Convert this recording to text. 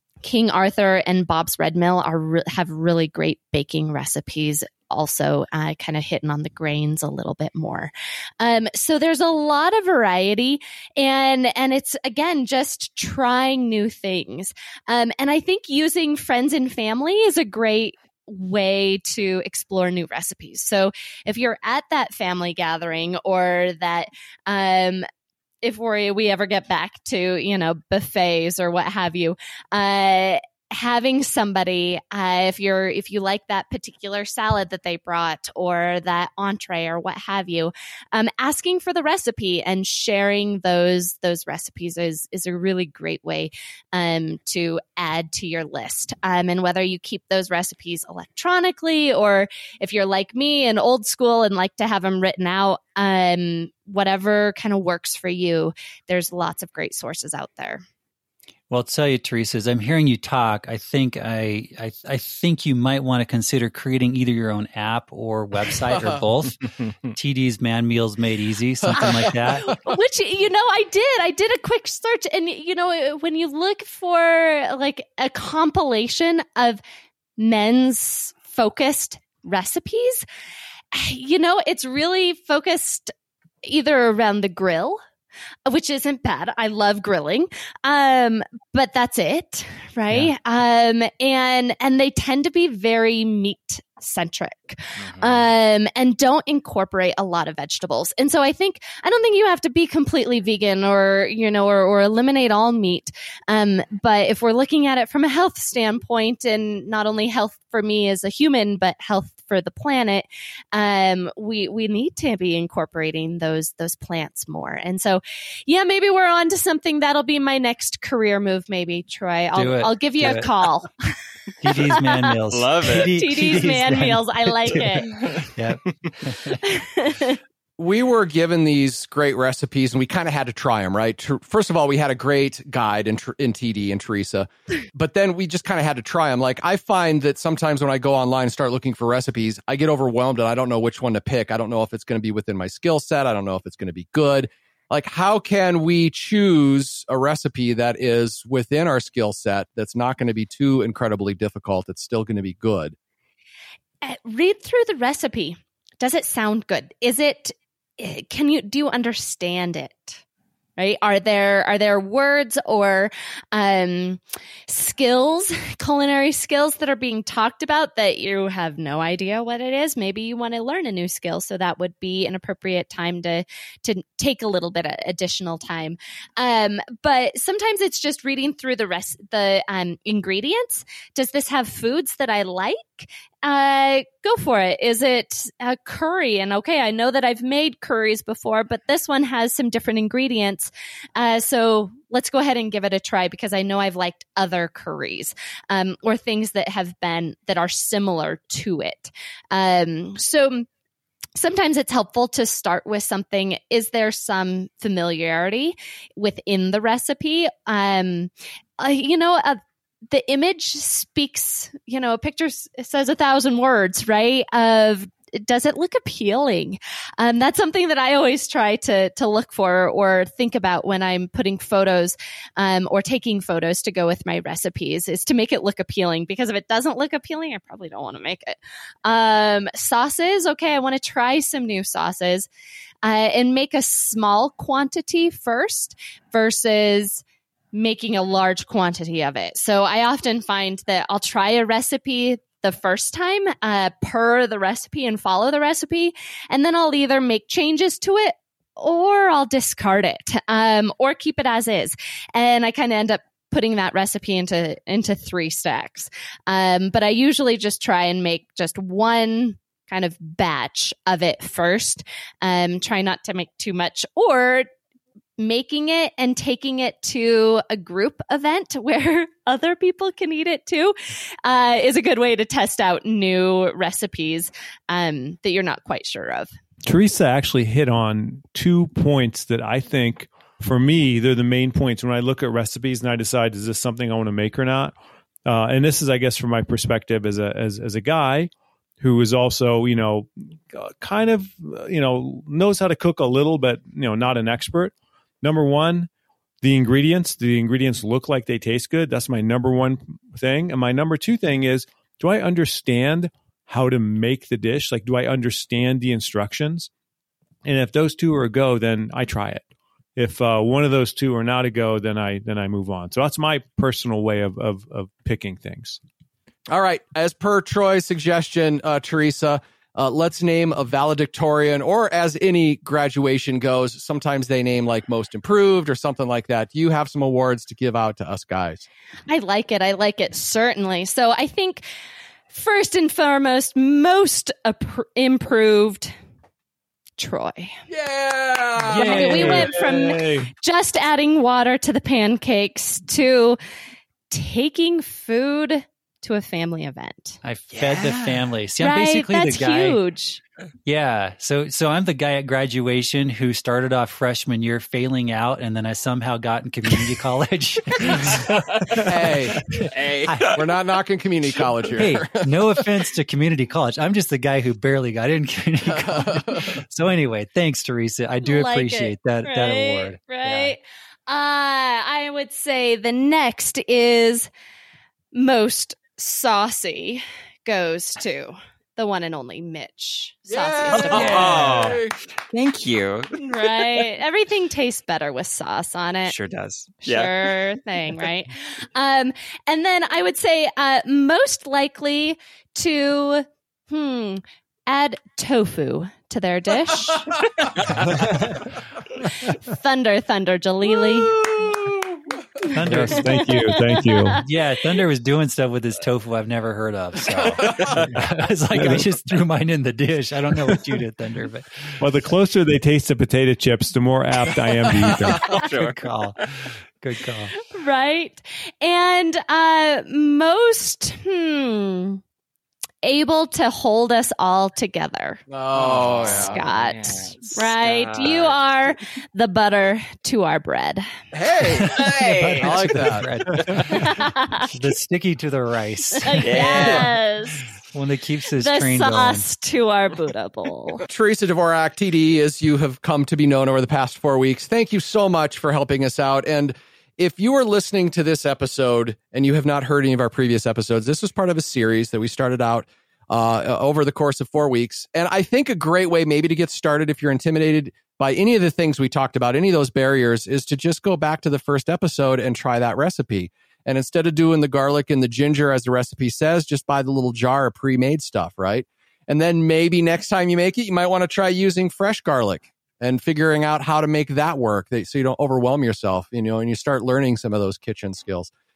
King Arthur and Bob's Red Mill are re- have really great baking recipes. Also, uh, kind of hitting on the grains a little bit more. Um, so there's a lot of variety, and and it's again just trying new things. Um, and I think using friends and family is a great way to explore new recipes. So if you're at that family gathering or that um, if we we ever get back to you know buffets or what have you uh having somebody uh, if you're if you like that particular salad that they brought or that entree or what have you um, asking for the recipe and sharing those those recipes is is a really great way um, to add to your list. Um, and whether you keep those recipes electronically or if you're like me and old school and like to have them written out um, whatever kind of works for you there's lots of great sources out there well, I'll tell you, Theresa, as I'm hearing you talk, I think I, I, I think you might want to consider creating either your own app or website or both. TD's Man Meals Made Easy, something like that. Which you know, I did. I did a quick search, and you know, when you look for like a compilation of men's focused recipes, you know, it's really focused either around the grill which isn't bad. I love grilling. Um, but that's it, right? Yeah. Um, and, and they tend to be very meat centric mm-hmm. um, and don't incorporate a lot of vegetables. And so I think, I don't think you have to be completely vegan or, you know, or, or eliminate all meat. Um, but if we're looking at it from a health standpoint and not only health for me as a human, but health for the planet, um, we we need to be incorporating those those plants more. And so, yeah, maybe we're on to something that'll be my next career move. Maybe Troy, I'll I'll give you Do a it. call. TD's man meals. Love it. TD's, TD's man, man meals. I like it. yeah we were given these great recipes and we kind of had to try them, right? First of all, we had a great guide in, in TD and Theresa, but then we just kind of had to try them. Like I find that sometimes when I go online and start looking for recipes, I get overwhelmed and I don't know which one to pick. I don't know if it's going to be within my skill set. I don't know if it's going to be good. Like how can we choose a recipe that is within our skill set that's not going to be too incredibly difficult? It's still going to be good. Uh, read through the recipe. Does it sound good? Is it can you do you understand it? right? Are there are there words or um, skills culinary skills that are being talked about that you have no idea what it is? Maybe you want to learn a new skill so that would be an appropriate time to to take a little bit of additional time. Um, but sometimes it's just reading through the rest the um, ingredients. Does this have foods that i like uh, go for it. Is it a curry? And okay, I know that I've made curries before, but this one has some different ingredients. Uh, so let's go ahead and give it a try because I know I've liked other curries um, or things that have been that are similar to it. Um, so sometimes it's helpful to start with something is there some familiarity within the recipe um, uh, you know the image speaks, you know, a picture says a thousand words, right? Of does it look appealing? Um, that's something that I always try to to look for or think about when I'm putting photos um, or taking photos to go with my recipes is to make it look appealing. Because if it doesn't look appealing, I probably don't want to make it. Um, sauces, okay, I want to try some new sauces uh, and make a small quantity first versus making a large quantity of it. So I often find that I'll try a recipe the first time uh, per the recipe and follow the recipe, and then I'll either make changes to it or I'll discard it um, or keep it as is. And I kind of end up putting that recipe into into three stacks. Um, but I usually just try and make just one kind of batch of it first. Um, try not to make too much or making it and taking it to a group event where other people can eat it too uh, is a good way to test out new recipes um, that you're not quite sure of. Theresa actually hit on two points that I think, for me, they're the main points when I look at recipes and I decide is this something I want to make or not. Uh, and this is, I guess, from my perspective as a as as a guy who is also, you know, kind of, you know, knows how to cook a little, but you know, not an expert. Number one, the ingredients. The ingredients look like they taste good. That's my number one thing. And my number two thing is, do I understand how to make the dish? Like, do I understand the instructions? And if those two are a go, then I try it. If uh, one of those two are not a go, then I then I move on. So that's my personal way of of, of picking things. All right, as per Troy's suggestion, uh, Theresa, uh, let's name a valedictorian, or as any graduation goes, sometimes they name like most improved or something like that. Do you have some awards to give out to us guys? I like it. I like it certainly. So I think first and foremost, most improved Troy. Yeah. I mean, we went from just adding water to the pancakes to taking food to a family event. I fed yeah. the family. See, I'm right? basically That's the guy. huge. Yeah. So so I'm the guy at graduation who started off freshman year failing out and then I somehow got in community college. hey, hey. We're not knocking community college here. Hey, no offense to community college. I'm just the guy who barely got in community college. so anyway, thanks Theresa. I do like appreciate it. that right, that award. Right. Yeah. Uh I would say the next is most saucy goes to the one and only Mitch. Saucy oh, thank you. Right. Everything tastes better with sauce on it. Sure does. Sure yeah. thing, right? um, and then I would say uh, most likely to hmm add tofu to their dish. thunder, thunder, Jalili. Thunder. Yes, thank you, thank you. Yeah, Thunder was doing stuff with his tofu I've never heard of. So I was like, I just threw mine in the dish. I don't know what you did, Thunder, but well, the closer they taste the potato chips, the more apt I am to eat them. Good call. Good call. Right, and uh, most hmm able to hold us all together. Oh, Scott. Oh, yeah. Right? Scott. You are the butter to our bread. Hey, hey, I like that. the sticky to the rice. yes. One that keeps his the train sauce to our Buddha bowl. Theresa Dvorak, TD, as you have come to be known over the past four weeks, thank you so much for helping us out. And if you are listening to this episode and you have not heard any of our previous episodes, this was part of a series that we started out uh, over the course of four weeks. And I think a great way, maybe to get started, if you're intimidated by any of the things we talked about, any of those barriers, is to just go back to the first episode and try that recipe. And instead of doing the garlic and the ginger as the recipe says, just buy the little jar of pre made stuff, right? And then maybe next time you make it, you might want to try using fresh garlic and figuring out how to make that work so you don't overwhelm yourself, you know, and you start learning some of those kitchen skills.